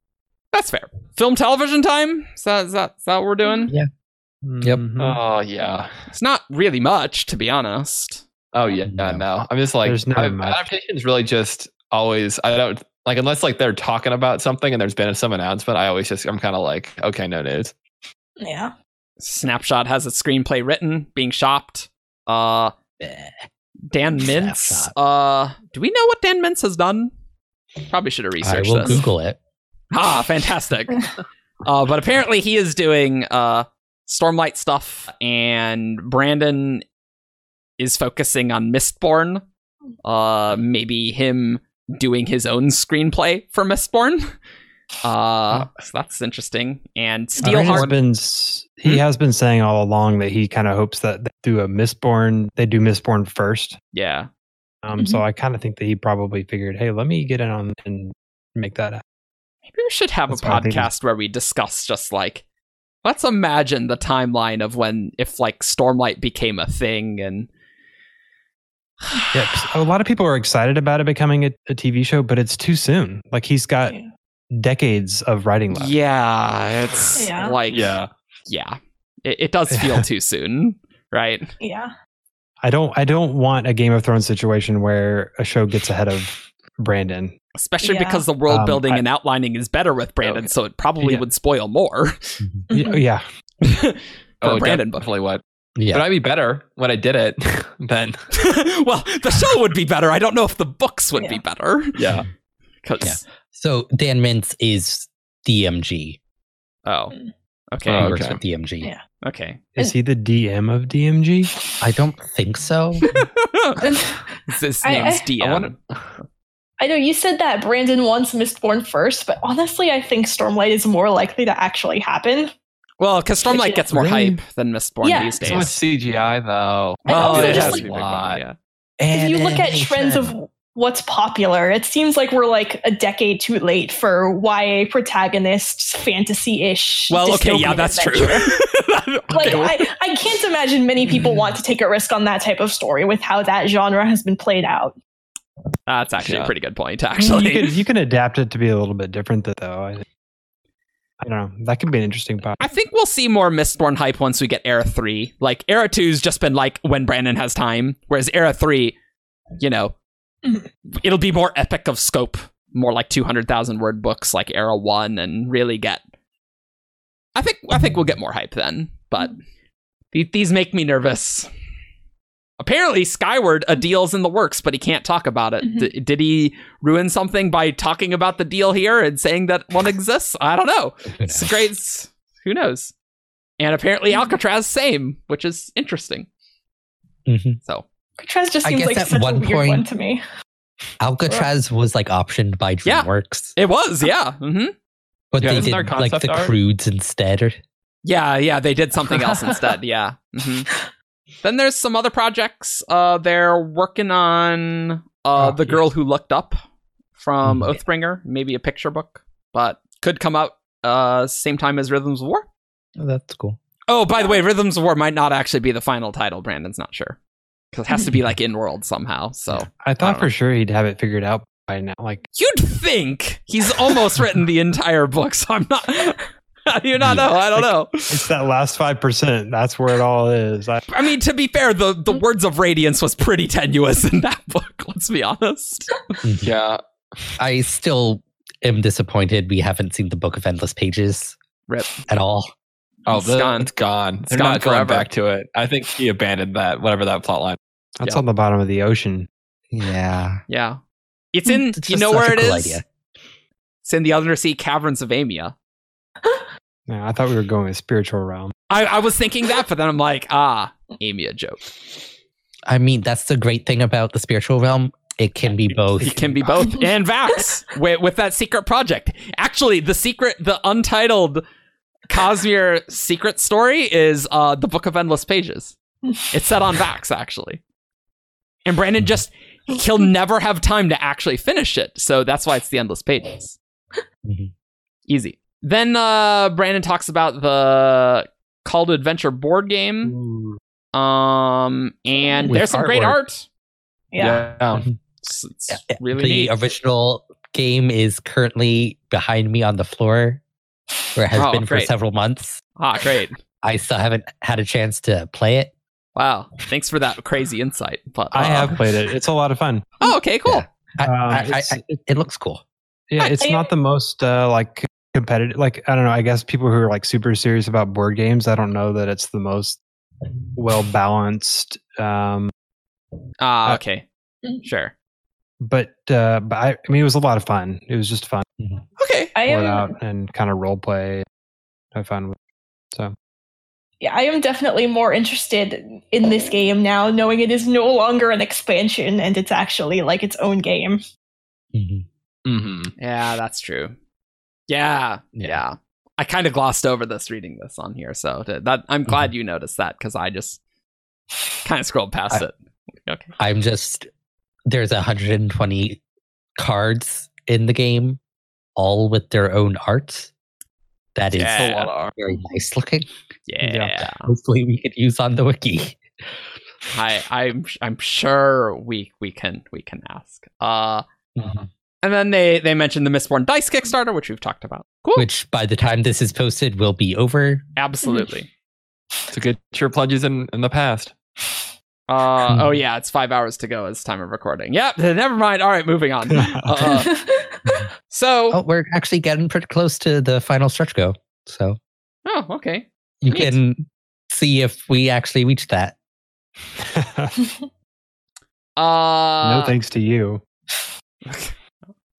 That's fair. Film television time. Is that, is that, is that what we're doing? Yep. Hmm. Mm-hmm. Oh yeah. It's not really much, to be honest. Oh yeah. No. Hmm. No, no. I'm just like There's not I- much. adaptations. Really, just always. I don't like unless like they're talking about something and there's been some announcement. I always just I'm kind of like okay, no news. yeah. Snapshot has a screenplay written, being shopped. Uh, Dan Mintz. Snapshot. Uh, do we know what Dan Mintz has done? Probably should have I researched will this. Google it. Ah, fantastic. uh, but apparently he is doing uh Stormlight stuff, and Brandon is focusing on Mistborn. Uh, maybe him doing his own screenplay for Mistborn. Uh, so that's interesting. And Steel has Steelheart. been s- he Hmm? has been saying all along that he kind of hopes that they do a Mistborn, they do Mistborn first. Yeah. Um, so I kind of think that he probably figured, hey, let me get in on and make that. happen. Maybe we should have That's a what I'm thinking. podcast where we discuss just like let's imagine the timeline of when if like Stormlight became a thing and Yeah, 'cause a lot of people are excited about it becoming a, a TV show, but it's too soon. Like he's Uh, got Yeah. decades of writing left. yeah, it's Yeah. like Yeah. yeah. It, it does feel too soon, right? yeah. I don't I don't want a Game of Thrones situation where a show gets ahead of Brandon. Especially Yeah. because the world Um, building I- and outlining is better with Brandon, Okay. so it probably Yeah. would spoil more. Mm-hmm. Y- Yeah. for def- Brandon, but Oh, definitely what. But Yeah. I'd be better when I did it than well, the show would be better. I don't know if the books would be Yeah. better. yeah. 'Cause- So Dan Mintz is DMG. Oh. Okay. He Oh, works okay. with DMG. Yeah. Uh, okay. Is he the DM of DMG? I don't think so. His I- name's I- DM. I wanna- I know you said that Brandon wants Mistborn first, but honestly, I think Stormlight is more likely to actually happen. Well, because Stormlight Which- gets more Really? hype than Mistborn Yeah. these So much days. CGI though. And Well, also it Oh, just has like- to be big money, yeah. if you look at trends of what's popular, it seems like we're like a decade too late for YA protagonists, fantasy ish. Well, okay, yeah, that's true. Like Okay, well, Mm-hmm. I, I can't imagine many people want to take a risk on that type of story with how that genre has been played out. that's actually a Yeah. pretty good point, You actually. can, you can adapt it to be a little bit different th- though. I, think. I don't know. That could be an interesting pop. I think we'll see more Mistborn hype once we get Era 3. Like, Era 2's just been like when Brandon has time, whereas Era 3, you know, Mhm. it'll be more epic of scope, more like 200,000 word books like Era 1 and really get. I think I think we'll get more hype then, but th- these make me nervous. Apparently, Skyward a deal's in the works, but he can't talk about it. Mhm. D- did he ruin something by talking about the deal here and saying that one exists? I don't know. It's great. it's- Who knows? And apparently Alcatraz same, which is interesting. Mhm. So Alcatraz just I seems guess like at such one a weird point- one to me. Alcatraz was like optioned by Yeah. DreamWorks, it was, yeah, hmm but Yeah, they isn't did there like concept the art? Crudes instead. or- yeah, yeah. They did something else instead. Yeah. hmm Then there's some other projects. Uh, they're working on uh, Oh, the yeah. girl who looked up from Mhm. Oathbringer, maybe a picture book, but could come out uh same time as Rhythms of War. Oh, that's cool. Oh, by the way, Rhythms of War might not actually be the final title. Brandon's not sure because it has to be like in world somehow. So I I thought don't for sure he'd have it figured out by now. Like, you'd think he's almost written the entire book. So I'm not. How do you not know? I don't know. it's that last 5%. That's where it all is. I, I mean, to be fair, the the words of radiance was pretty tenuous in that book. Let's be honest. Yeah. I still am disappointed we haven't seen the Book of Endless Pages Rip. at all. Oh, It's the- gone. It's gone. They're gone not going forever. back to it. I think he abandoned that, whatever that plot line. that's Yeah. on the bottom of the ocean. Yeah. Yeah, it's in. It's you just know such where a it is? cool idea. It's in the undersea caverns of Amia. Yeah, I thought we were going with spiritual realm. I, I was thinking that, but then I'm like, ah, Amia joke. I mean, that's the great thing about the spiritual realm. It can be both. It can be both. And Vax with, with that secret project. Actually, the secret, the untitled Cosmere secret story is uh, the Book of Endless Pages. It's set on Vax, actually. And Brandon just, he'll never have time to actually finish it. So that's why it's the Endless Pages. Mhm. Easy. Then uh, Brandon talks about the Call to Adventure board game. Um, and With there's some great artwork. art. Yeah. It's, it's Yeah, really the uh, neat. original game is currently behind me on the floor, where it has Oh, been for great. several months. ah, great. I still haven't had a chance to play it. Wow. Thanks for that crazy insight. But I uh, have played it. It's a lot of fun. Oh, okay, cool. Yeah. I- Um, I- I- it's- I- it looks cool. Yeah, it's I- not the most uh, like competitive. Like I don't know. I guess people who are like super serious about board games, I don't know that it's the most well balanced. Um, Ah, Uh, okay. Sure. but uh, but I, I mean, it was a lot of fun. It was just fun, Okay. I Pull am. it out and kind of role play. Have fun with. So Yeah, I am definitely more interested in this game now, knowing it is no longer an expansion and it's actually like its own game. Mm-hmm. Yeah, that's true. Yeah. Yeah. Yeah. I kind of glossed over this reading this on here, so th- that I'm glad you noticed that because I just kind of scrolled past I- it. Okay. I'm just there's 120 cards in the game, all with their own art. That is Yeah. very nice looking. Yeah. Yeah. Hopefully, we could use on the wiki. I I'm I'm sure we we can we can ask. Uh and then they they mentioned the Mistborn Dice Kickstarter, which we've talked about. Cool. Which by the time this is posted will be over. Absolutely. So get your pledges in, in the past. Uh, oh yeah, it's five hours to go as time of recording. Yep, never mind. All right, moving on. Uh, so, Oh, oh, we're actually getting pretty close to the final stretch go. So oh, okay. you Neat. can see if we actually reach that. Uh, Uh, no thanks to you.